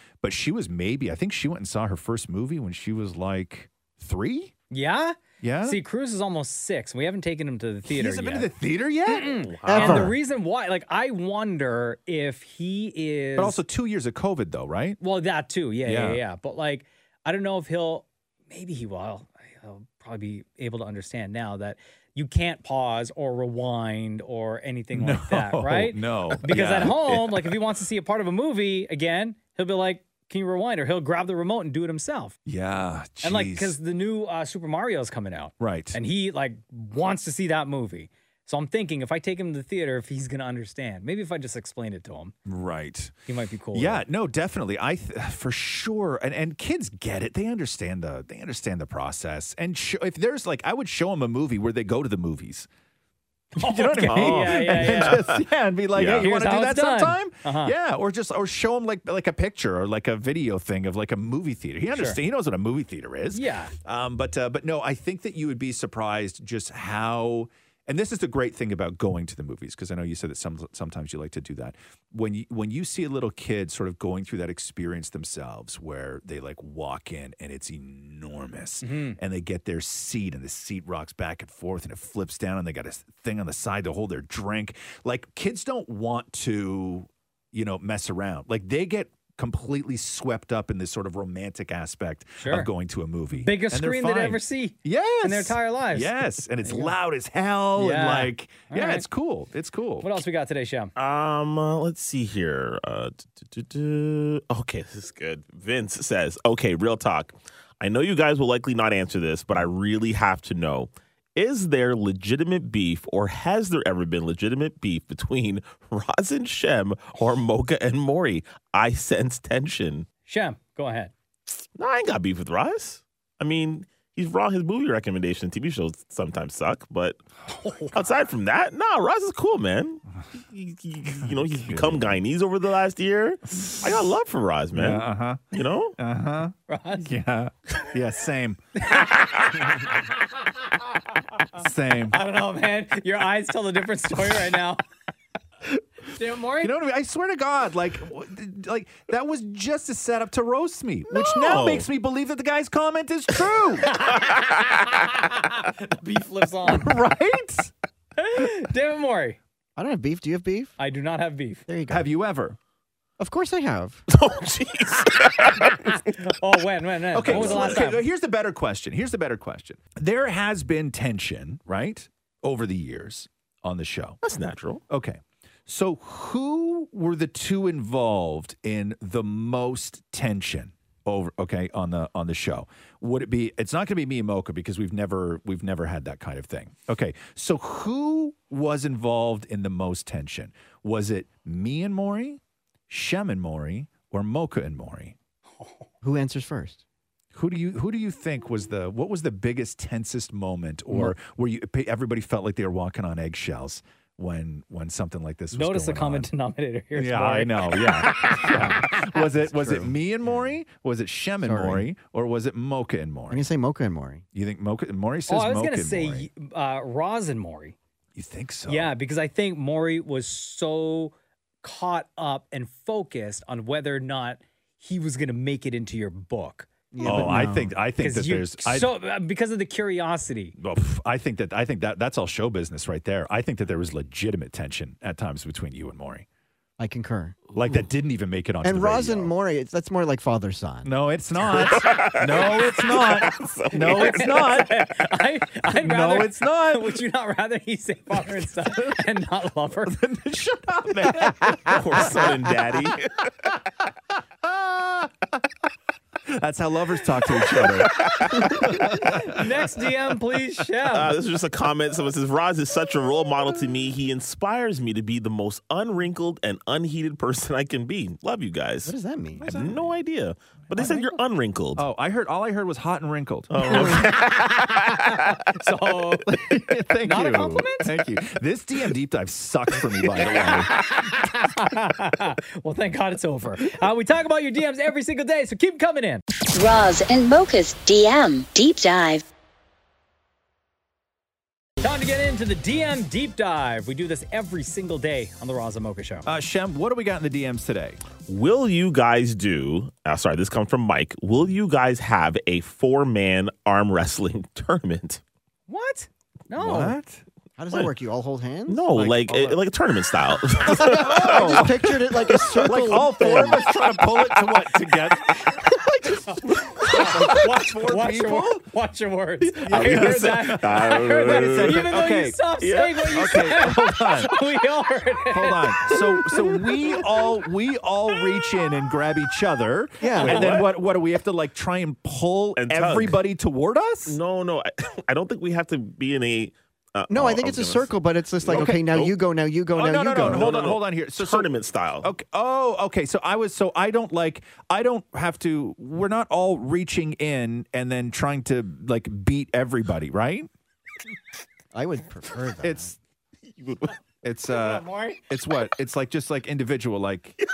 But she was maybe I think she went and saw her first movie when she was like three. Yeah? Yeah, See, Cruz is almost six, and we haven't taken him to the he theater hasn't yet. been to the theater yet. and the Ever. reason why, like, I wonder if he is. But also two years of COVID though, right? Well, that too. Yeah, yeah, yeah, Yeah. But like, I don't know if he'll. Maybe he will. He'll probably be able to understand now that you can't pause or rewind or anything like that, No, right? Oh, no. Because Yeah. at home, like, if he wants to see a part of a movie again, he'll be like, "Can you rewind?" Or he'll grab the remote and do it himself. Yeah, And like, jeez. because the new uh, Super Mario is coming out, right. and he like wants to see that movie. So I'm thinking if I take him to the theater, if he's gonna understand. Maybe if I just explain it to him, right. he might be cool. with it. Yeah, no, definitely. I th- for sure, and and kids get it. They understand the they understand the process. And sh- if there's like, I would show them a movie where they go to the movies. you know what I Okay, mean? yeah, yeah, and then yeah. just yeah, and be like, Yeah. hey, you want to Here's do how that it's done. sometime? Uh-huh. Yeah, or just or show him like like a picture or like a video thing of like a movie theater. He understands. He knows what a movie theater is. Yeah. Um, but uh, but no, I think that you would be surprised just how. And this is the great thing about going to the movies because I know you said that some sometimes you like to do that. When you when you see a little kid sort of going through that experience themselves, where they like walk in and it's enormous, Mm-hmm. and they get their seat and the seat rocks back and forth and it flips down and they got a thing on the side to hold their drink. Like kids don't want to you know, mess around. Like they get completely swept up in this sort of romantic aspect Sure. of going to a movie. biggest And they're screen they'd fine. ever see. Yes. in their entire lives. Yes. And it's loud as hell. Yeah. And like, All yeah, right. it's cool. It's cool. What else we got today, Sham? Um, uh, let's see here. Uh, du- du- du- du. Okay, this is good. Vince says, "Okay, real talk. I know you guys will likely not answer this, but I really have to know: Is there legitimate beef, or has there ever been legitimate beef between Roz and Shem or Mocha and Maury? I sense tension. Sham, go ahead. No, I ain't got beef with Roz. I mean, he's wrong. His movie recommendation TV shows sometimes suck, but outside from that, nah, Roz is cool, man. He- he- he- you know, he's become Guyanese over the last year. I got love for Roz, man. Uh uh-huh. huh. You know? Uh huh. Roz. Yeah. Yeah. Same. same. I don't know, man. Your eyes tell a different story right now. Damn, Maury. You know what I mean? I swear to God, like, w- like that was just a setup to roast me, which now No. makes me believe that the guy's comment is true, beef lives on. right? Damn it, Maury. I don't have beef. Do you have beef? I do not have beef. There you go. Have you ever? Of course I have. Oh, jeez. Oh, when, when, when? Okay, When was the so- last okay, time? here's the better question. Here's the better question. There has been tension, right, over the years on the show. That's natural. Okay. So who were the two involved in the most tension over okay on the on the show? Would it be it's not gonna be me and Mocha because we've never we've never had that kind of thing. Okay. So who was involved in the most tension? Was it me and Maury, Shem and Maury, or Mocha and Maury? Who answers first? Who do you who do you think was the what was the biggest tensest moment or where you everybody felt like they were walking on eggshells when when something like this was Notice the going common on? denominator here. is Yeah, Maury. I know. Yeah. Yeah. Was it was it me and Maury? Was it Shem and Sorry. Maury? Or was it Mocha and I'm gonna Maury? say Mocha and Maury. You think Mocha and Maury says Oh, I was Mocha gonna and say Maury. uh, Roz and Maury. You think so? Yeah, because I think Maury was so caught up and focused on whether or not he was going to make it into your book. Yeah, oh, but I no. think I think that you- there's I, so uh, because of the curiosity. Oh, pff, I think that I think that that's all show business right there. I think that there was legitimate tension at times between you and Maury. I concur. Like that didn't even make it onto And the Roz radio. and Maury, it's, that's more like father son. No, it's not. no, it's not. no, it's not. I, I'd No, rather, it's not. Would you not rather he say father and son and not lover? Shut up. Poor son and daddy. That's how lovers talk to each other. Next DM, please, Chef. Uh, this is just a comment. Someone says, Roz is such a role model to me. He inspires me to be the most unwrinkled and unheated person I can be. Love you guys. What does that mean? I have no idea. But they said you're unwrinkled. Oh, I heard. All I heard was hot and wrinkled. so Thank Not you. a compliment? Thank you. This DM deep dive sucked for me, by the way. well, thank God it's over. Uh, we talk about your DMs every single day, so keep 'em coming in. Roz and Mocha's DM Deep Dive. Time to get into the DM deep dive. We do this every single day on the Raza Mocha Show. Uh, Shem, what do we got in the DMs today? Will you guys do? Uh, sorry, this comes from Mike. Will you guys have a four man arm wrestling tournament? what? No. How does that work? You all hold hands? No, like like, a, like a tournament style. I just pictured it like a circle. Like all four of us trying to pull it to what together? Watch four Watch your, people. wor- watch your words. I was gonna heard say- that. I I heard that. Uh, was gonna say- Even though okay. you stopped saying what you Okay, said, hold on. we all heard it. Hold on. So so we all we all reach in and grab each other. Yeah. And then what what do we have to like try and pull And tug. everybody toward us? no, no, I, I don't think we have to be in a. Uh, No, oh, I think it's a was gonna circle, but it's just like, Okay. okay, now Nope. you go, now you go, Oh, now no, you no, go. no, hold on, hold on here. So, say- so- Tournament style. Okay. Oh, okay. So I was. So I don't like. I don't have to. We're not all reaching in and then trying to like beat everybody, right? I would prefer that. It's. It's uh. It's what? It's like just like individual. Like